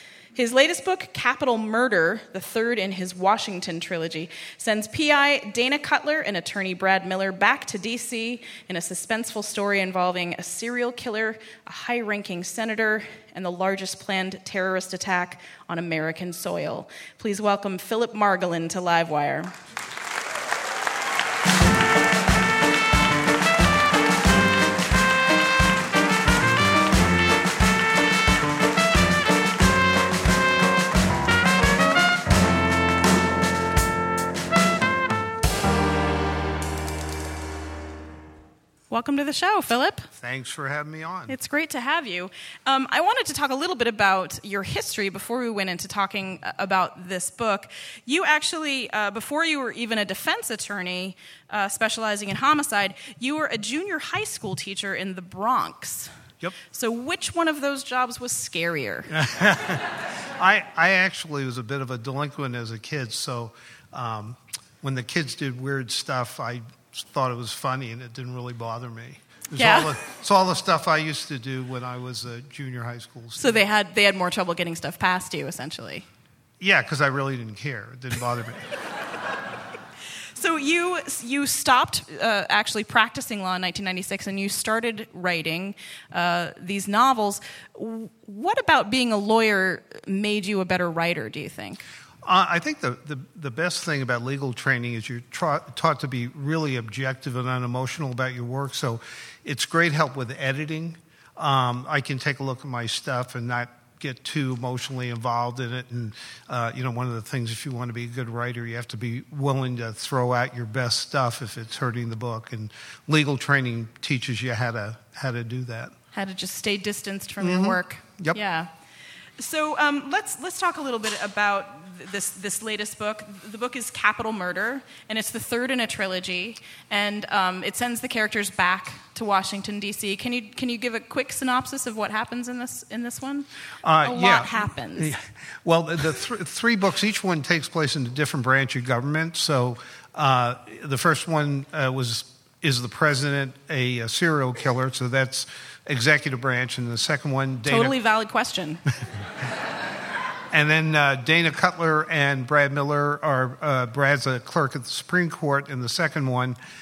His latest book, Capital Murder, the third in his Washington trilogy, sends PI Dana Cutler and attorney Brad Miller back to D.C. in a suspenseful story involving a serial killer, a high ranking senator, and the largest planned terrorist attack on American soil. Please welcome Philip Margolin to Livewire. Welcome to the show, Philip. Thanks for having me on. It's great to have you. Um, I wanted to talk a little bit about your history before we went into talking uh, about this book. You actually, uh, before you were even a defense attorney uh, specializing in homicide, you were a junior high school teacher in the Bronx. Yep. So, which one of those jobs was scarier? I, I actually was a bit of a delinquent as a kid, so um, when the kids did weird stuff, I thought it was funny and it didn't really bother me. It Yeah. All the, it's all the stuff I used to do when I was a junior high school student. So they had they had more trouble getting stuff past you, essentially. Yeah, because I really didn't care. It didn't bother me. So you you stopped uh, actually practicing law in 1996, and you started writing uh, these novels. What about being a lawyer made you a better writer? Do you think? Uh, I think the, the, the best thing about legal training is you're tra- taught to be really objective and unemotional about your work. So it's great help with editing. Um, I can take a look at my stuff and not get too emotionally involved in it. And, uh, you know, one of the things, if you want to be a good writer, you have to be willing to throw out your best stuff if it's hurting the book. And legal training teaches you how to, how to do that. How to just stay distanced from Mhm. your work? Yep. Yeah. So um, let's let's talk a little bit about this this latest book. The book is Capital Murder, and it's the third in a trilogy. And um, it sends the characters back to Washington D.C. Can you can you give a quick synopsis of what happens in this in this one? Uh, a yeah. lot happens. Well, the, the th- three books, each one takes place in a different branch of government. So uh, the first one uh, was is the president a, a serial killer? So that's executive branch, and the second one, Dana, Totally valid question. and then uh, Dana Cutler and Brad Miller are uh, Brad's a clerk at the Supreme Court in the second one,